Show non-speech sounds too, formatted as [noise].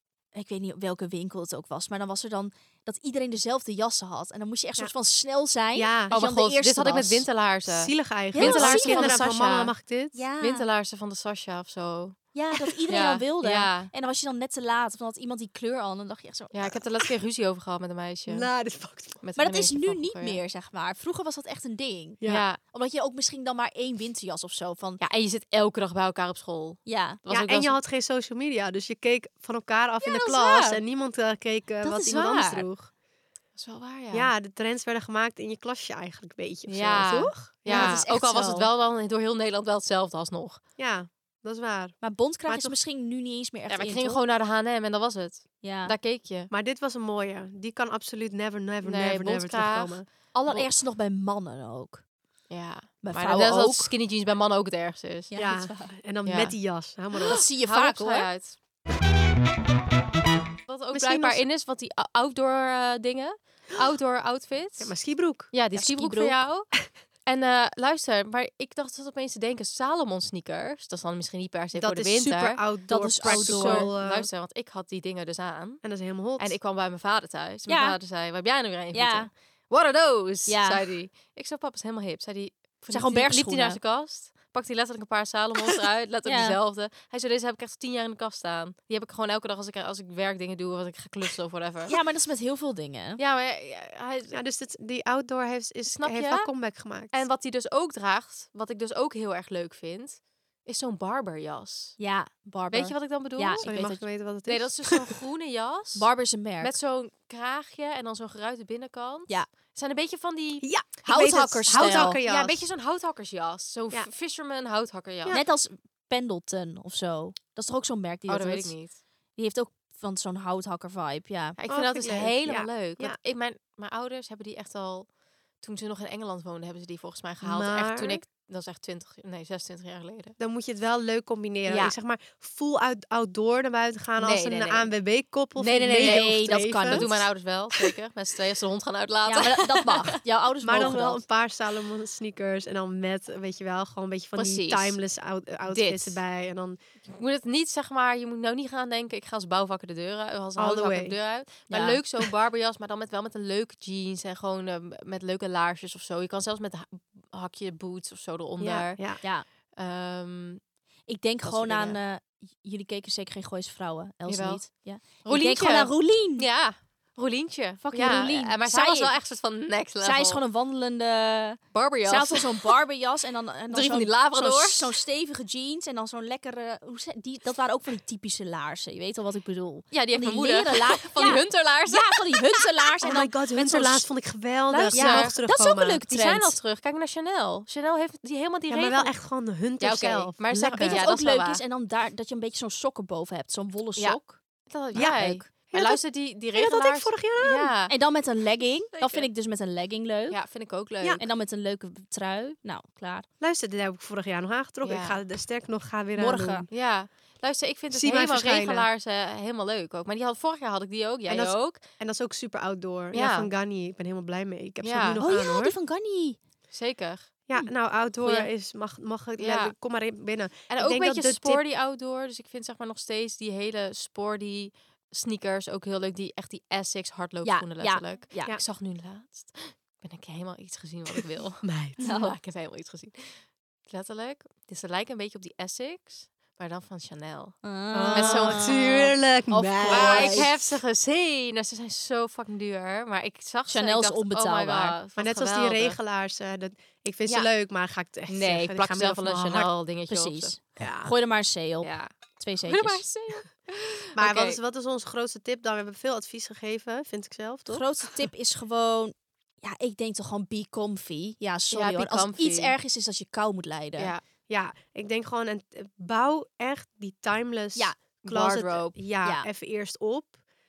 ik weet niet welke winkel het ook was, maar dan was er dan dat iedereen dezelfde jassen had. En dan moest je echt Ja. soort van snel zijn. Oh Ja, Als je mijn dan de god, dit eerste had ik met was. winterlaarzen. zielig eigenlijk. Ja, Winterlaars zielig. kinderen van Sasha. mama, mag ik dit? Ja, Winterlaarzen van de Sasha of zo. ja [laughs] dat iedereen Ja, al wilde. ja. En dan was je dan net te laat, of dan had iemand die kleur al. En dan dacht je echt zo... Ja, ik heb er laatst keer ruzie over gehad met een meisje. Nou, dit pakt me. Met Maar een dat is vriendinnetje nu van niet vroeger, ja. meer, zeg maar. Vroeger was dat echt een ding. Ja. Ja. Ja. Omdat je ook misschien dan maar één winterjas of zo van... en je zit elke dag bij elkaar op school. Ja, Dat was Ja, ook wel en je zo- had geen social media, dus je keek van elkaar af in de dat is klas. waar. En niemand eh, keek eh, Dat wat is iemand anders waar. droeg. Dat is wel waar, ja. Ja. de trends werden gemaakt in je klasje eigenlijk een beetje. Of Ja. Zo, toch? Ja, Ja, dat is echt ook al was zo. het wel dan door heel Nederland wel hetzelfde alsnog. Ja, dat is waar. maar bondkraag Maar is toch- misschien nu niet eens meer echt ja, we in, gingen toch? gewoon naar de H&M en dat was het. Ja. Daar keek je. Maar dit was een mooie. Die kan absoluut never, never, Nee, never, never bondkraag. terugkomen. Allereerst nog bij mannen ook. Ja. Bij Maar vrouwen net als ook. skinny jeans bij mannen ook het ergste is. Ja, Ja. dat is waar. En dan Ja. met die jas. Helemaal op. Dat [laughs] zie je Hou vaak op, ga je hoor. uit. Wat ook Misschien blijkbaar als- in is, want die o- outdoor eh, dingen, outdoor outfits. Ja, Ja, maar skibroek. die Ja, skibroek voor [laughs] jou. En eh, luister, maar ik dacht dat opeens te denken, Salomon sneakers, dat is dan misschien niet per se voor Dat de is winter. super outdoor. Dat is practical, outdoor. eh, Luister, want ik had die dingen dus aan. En dat is helemaal hot. En ik kwam bij mijn vader thuis. Mijn Ja. vader zei, waar heb jij nou weer een Ja. voeten? What are those? Ja. zei hij. Ik zei, papa is helemaal hip. Zei hij, zijn gewoon Liep hij bergschoenen. naar zijn kast, pakte hij letterlijk een paar [laughs] Salomons eruit, letterlijk Ja. dezelfde. Hij zei, deze heb ik echt al tien jaar in de kast staan. Die heb ik gewoon elke dag als ik, als ik werkdingen doe, of als ik ga klussen of whatever. Ja, maar dat is met heel veel dingen. Ja, maar ja, hij, ja, dus dit, die outdoor heeft, is, Snap heeft je? wel comeback gemaakt. en wat hij dus ook draagt, wat ik dus ook heel erg leuk vind, is zo'n barberjas. Ja, Barber. Weet je wat ik dan bedoel? Ja, Sorry, ik weet mag dat ik weten wat het is? Nee, dat is dus zo'n [laughs] groene jas. Barber is een merk. Met zo'n kraagje en dan zo'n geruite binnenkant. Ja. Het Zijn een beetje van die... Ja, Houthakkersstijl. Houthakkerjas. Ja, een beetje zo'n houthakkersjas. Zo'n Ja. f- fisherman houthakkerjas. Net als Pendleton of zo. Dat is toch ook zo'n merk die oh, dat dat weet ik doet? niet. Die heeft ook van zo'n houthakker vibe, ja. Ja, ik Oh, vind dat vind dus ik leuk. helemaal leuk. Ja. Want ik, mijn, mijn ouders hebben die echt al... Toen ze nog in Engeland woonden, hebben ze die volgens mij gehaald. Echt toen Maar- ik dat is echt 20, nee, 26 jaar geleden. Dan moet je het wel leuk combineren. Ja. Ik zeg maar full out, outdoor naar buiten gaan Nee, als een nee, nee. ANWB-koppel. Nee, nee, nee, nee, dat kan Dat niet. doen mijn ouders [laughs] wel, zeker. Met z'n tweeën als ze de hond gaan Ja, uitlaten. maar dat, dat [laughs] mag. Jouw ouders Maar dan mogen wel dat. een paar Salomon sneakers. En dan met, weet je wel, gewoon een beetje van die Precies. timeless out outfits Dit. erbij. En dan Je moet het niet, zeg maar, je moet nou niet gaan denken, ik ga als bouwvakker de deur uit, als All the houtvakker de way. deur uit. Maar Ja. leuk [laughs] zo'n barberjas, maar dan met, wel met een leuke jeans en gewoon eh, met leuke laarsjes of zo. Je kan zelfs met ha- hakje boots of zo eronder. ja, ja. Ja, Ehm, ik denk Dat gewoon soort aan... eh, j- jullie keken zeker geen Gooise vrouwen, Els Jawel. niet. Ja. Ik denk Roelientje. gewoon aan Roelien. Ja, Roelientje. Fucking ja, Roelien. eh, Maar zij Zij- was wel echt een soort van next level. Zij is gewoon een wandelende... barberjas. Zij had al zo'n barberjas en dan, en dan Drie van zo'n- die labradors. Zo'n zo'n stevige jeans en dan zo'n lekkere... Hoe ze, die, dat waren ook van die typische laarzen. Je weet al wat ik bedoel. ja, die heeft van mijn die moeder. leren laar- [laughs] Van Ja. die hunterlaars. Ja, van die huntelaars. en Oh dan my god, met zo'n Hunterlaars s- vond ik geweldig. Luister, Ze ja. mogen dat is ook een terugkomen. leuke Die trend. zijn al terug. Kijk naar Chanel. Chanel heeft die helemaal die Ja, maar regel. wel echt gewoon de hunter Ja, oké. zelf. Maar zeg- Lekker. Weet je Ja, wat dat ook is wel leuk waar. is? En dan daar, dat je een beetje zo'n sokken boven hebt. Zo'n wollen Ja. sok. Dat, Ja. ja, ik. Maar dat- luister, die, die Ja, dat had ik regelaars- vorig jaar. Ja. En dan met een legging. Dat Zeker. vind ik dus met een legging leuk. ja, vind ik ook leuk. En dan met een leuke trui. Nou, klaar. Luister, dit heb ik vorig jaar nog aangetrokken. Ja. Ik ga er sterk nog gaan weer Morgen. aan doen. Ja, luister, ik vind het Zie mij helemaal verschijnen. regelaars eh, helemaal leuk ook. Maar die had, vorig jaar had ik die ook, jij En dat is- ook. En dat is ook super outdoor. Ja, Ja. van Gani. Ik ben helemaal blij mee. Ik heb ze Ja. nu nog Oh aan, ja, hoor. die van Ganni. Zeker. Ja, nou, outdoor Goeie. is... Mag, mag ik... Ja. Kom maar in binnen. En Ik ook een denk dat beetje de tip- sporty outdoor. Dus ik vind zeg maar nog steeds die hele sporty sneakers ook heel leuk. Die echt die Essex hardloopschoenen Ja, ja, letterlijk. ja. Ik zag nu laatst. [laughs] Ben ik helemaal iets gezien wat ik wil. [laughs] Meid. Ja, ik heb helemaal iets gezien. Letterlijk. Dus ze lijken een beetje op die Essex, maar dan van Chanel. Met zo'n Tuurlijk, Ah. Of meid. Maar Nice. ik heb ze gezien. Nou, ze zijn zo fucking duur. Maar ik zag ze en Chanel ik is dacht, oh my onbetaalbaar. God, wat Maar net als geweldig. die regelaars. eh, dat, ik vind ze Ja. leuk, maar ga ik het echt Nee, zeggen. ik die plak gaan zelf wel weer een van mijn hart. Chanel dingetje op. Precies. Ja. Gooi er maar een C op. Ja. Twee Doe maar C'tjes. eens, Theo. Maar Oké. wat, is, wat is onze grootste tip dan? We hebben veel advies gegeven, vind ik zelf, De toch? grootste tip is gewoon... Ja, ik denk toch gewoon be comfy. Ja, sorry Ja, be hoor. Als comfy. iets erg is, is dat je kou moet lijden. Ja. Ja, ik denk gewoon, en, eh, bouw echt die timeless Ja, closet. eh, wardrobe. Ja, Ja. even eerst op.